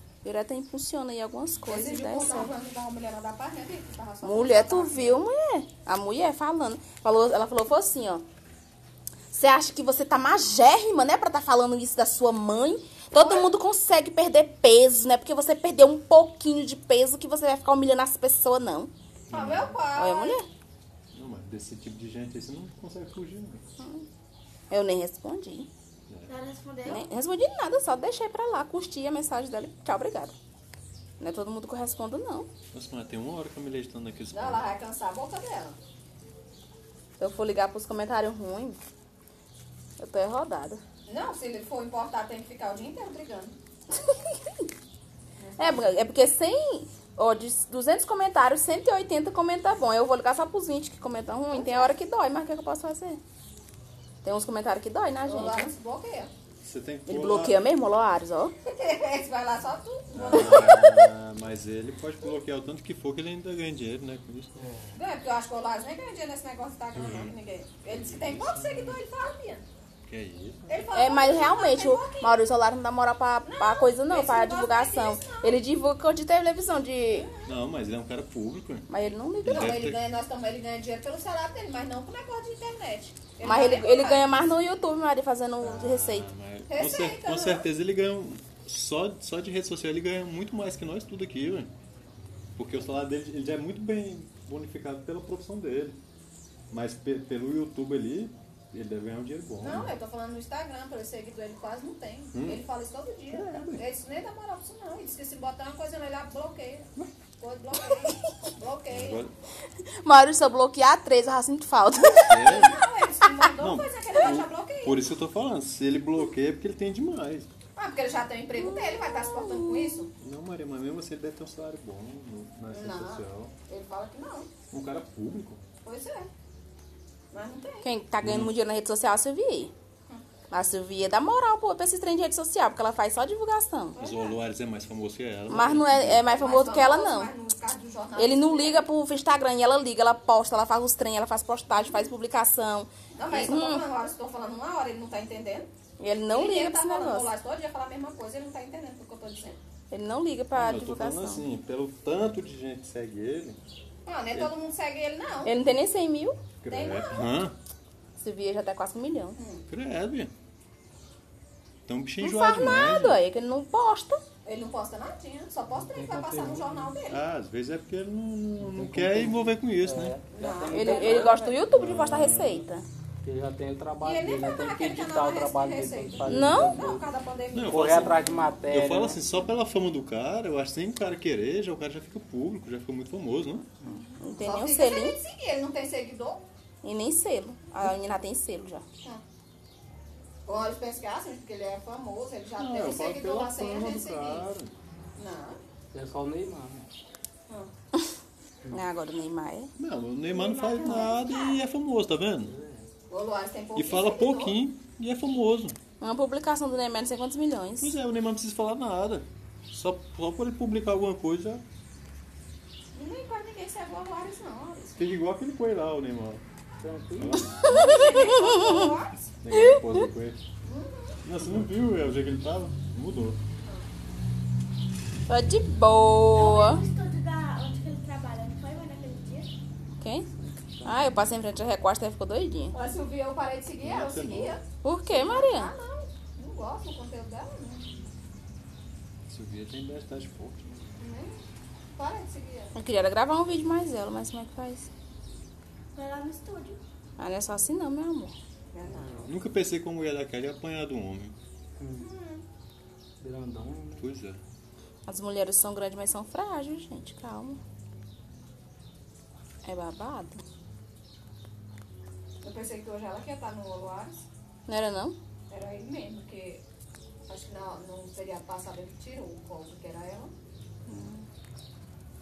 Virou tem funciona aí algumas coisas, Esse dá dia eu certo. tava que tava mulherão da paz, né, Bico? Tava só- Mulher, tu viu, mulher? A mulher falando. Falou, ela falou, foi assim, ó. Você acha que você tá magérrima, né? Pra tá falando isso da sua mãe. Todo mundo consegue perder peso, né? Porque você perdeu um pouquinho de peso que você vai ficar humilhando as pessoas, não. Ah, meu pai. Olha, mulher. Não, mas desse tipo de gente aí você não consegue fugir, né? não. Eu nem respondi. Ela respondeu. Nem respondi nada, só deixei pra lá, curti a mensagem dela e tchau, obrigada. Não é todo mundo que eu respondo, não. Nossa, mas tem uma hora que eu me leitando aqui os Não, ela vai cansar a boca dela. Se eu for ligar pros comentários ruins, eu tô é rodada. Não, se ele for importar, tem que ficar o dia inteiro brigando. É, porque- é porque 100, ó, de 200 comentários, 180 comenta bom. Eu vou ligar só pros 20 que comentam ruim. Tem hora que dói, mas o que, é que eu posso fazer? Tem uns comentários que dói na Ou lá gente. não se bloqueia. Você tem que Ele pular- bloqueia mesmo, o Loares, ó. Esse vai lá só tu. Ah, mas ele pode bloquear o tanto que for que ele ainda ganha dinheiro, né? Com isso. Ganha, é porque eu acho que o Lázaro nem ganha dinheiro nesse negócio de Instagram, não, que ninguém. Ele disse que tem poucos seguidores, ele fala, minha. Que é isso? Ele fala, É, mas pouquinho, realmente, tem o pouquinho. Maurício Solar não dá moral pra, pra coisa, não, é esse pra não gosta divulgação. disso, não. Ele divulga coisa de televisão, de. Não, mas ele é um cara público. né? Mas ele não liga, Não, não. Deve ele ter- ganha, nós tamo, ele ganha dinheiro pelo salário dele, mas não por negócio de internet. Mas vai ele, ele divulgar. ganha mais no YouTube, Maria, fazendo um de receita. Mas com, Receita, cer- com né? certeza ele ganha. um- Só, só de rede social ele ganha muito mais que nós tudo aqui, velho. Porque o salário dele ele já é muito bem bonificado pela profissão dele. Mas pe- pelo YouTube ali, ele deve ganhar um dinheiro bom. Não, né? eu tô falando no Instagram, pelo seguidor ele quase não tem. Hum. Ele fala isso todo dia. É, mas- Ele disse nem dá moral pra isso não. Ele disse que se botar uma coisa nele, ele bloqueia. Coisa, bloqueia. bloqueia. Agora, Maurício, se eu bloquear três, eu já sinto falta. é, Não, ele disse que mandou Não, coisa que ele vai já bloqueia. por isso eu tô falando, se ele bloqueia é porque ele tem demais. Ah, porque ele já tem o emprego dele, vai estar se portando com isso? Não, Maria, mas mesmo assim ele deve ter um salário bom no- na rede Não. social. Ele fala que não. Um cara público. Pois é. Mas não tem. Quem tá Hum. ganhando muito dinheiro na rede social é a Silvia. A Silvia dá moral pô, pra esses trem de rede social, porque ela faz só divulgação. Mas o Luares é mais famoso que ela. Mas não é, é mais famoso Mas que ela, famoso, não. mas no caso do jornal, Ele não liga pro Instagram e ela liga, ela posta, ela faz os trem, ela faz postagem, faz publicação. Não, mas eu Hum. tô falando agora, estou falando uma hora, ele não tá entendendo. E ele não Ninguém liga pra tá esse falando, O negócio. Lázaro todo dia fala a mesma coisa, ele não tá entendendo o que eu tô dizendo. Ele não liga pra eu tô falando é divulgação. assim, pelo tanto de gente que segue ele. Não, É. nem todo mundo segue ele, não. Ele não tem nem 100 mil. Tem credo. não. Hã? Silvia já tá quase um milhão. Credo. Então o bichinho Não Hum. enjoado faz demais, nada, né? aí que ele não posta. Ele não posta nadinha, só posta ele que vai passar no jornal dele. Ah, às vezes é porque ele não, não, não quer envolver com isso, É. né? Ele, ele gosta do YouTube de postar receita. Ele É. já tem o E trabalho ele dele, vai já tem parar que aquele editar canal o da trabalho dele. Receita. tem que fazer Não? tudo. Não, por causa da pandemia. Não, eu Correr falo atrás de assim, matéria. eu falo né? assim, só pela fama do cara, eu acho que sem o cara querer, já o cara já fica público, já fica muito famoso, né? Não tem Só nem um fica se ele selinho seguir, ele não tem seguidor. Ah. e nem selo. A menina tem selo já. Ou eles pensam que ah, sim, porque ele é famoso, ele já Não, tem um eu falo seguidor pela lá sem a fama gente do cara. seguir. Não. É só o Neymar. né? Ah, Agora o Neymar é. Não, o Neymar não faz nada e é famoso, tá vendo? O Luares tem E pouquinho fala seguidor. pouquinho e é famoso. Uma publicação do Neymar, não sei quantos milhões. Pois é, o Neymar não precisa falar nada. Só, só por ele publicar alguma coisa, Nem quase ninguém segue o Luares, não. Luares. fica igual aquele coelho lá, o Neymar. Tranquilo. O Luares? Neymar posou com ele. Não, você não viu é, o jeito que ele tava? Mudou. Tá de boa. Onde da onde que ele trabalha, não foi mais naquele dia? Quem? Ah, eu passei em frente à Recosta e ficou doidinha. Mas se eu vi, eu parei de seguir ela, eu seguia. Por quê, Ah, Maria? não. Não gosto do conteúdo dela, não. Silvia tem 10 de forte. Nem... Para de seguir ela. Eu queria era gravar um vídeo mais ela, mas como é que faz? Foi lá no estúdio. Ah, não é só assim não, meu amor. Nunca pensei que uma mulher daquela ia apanhar do homem. Grandão, né? Pois é. As mulheres são grandes, mas são frágeis, gente. Calma. É babado. Eu pensei que hoje ela que ia estar no Luares. Não era não? Era ele mesmo, porque acho que na, não seria passado ele tirou o copo que era ela. Hum.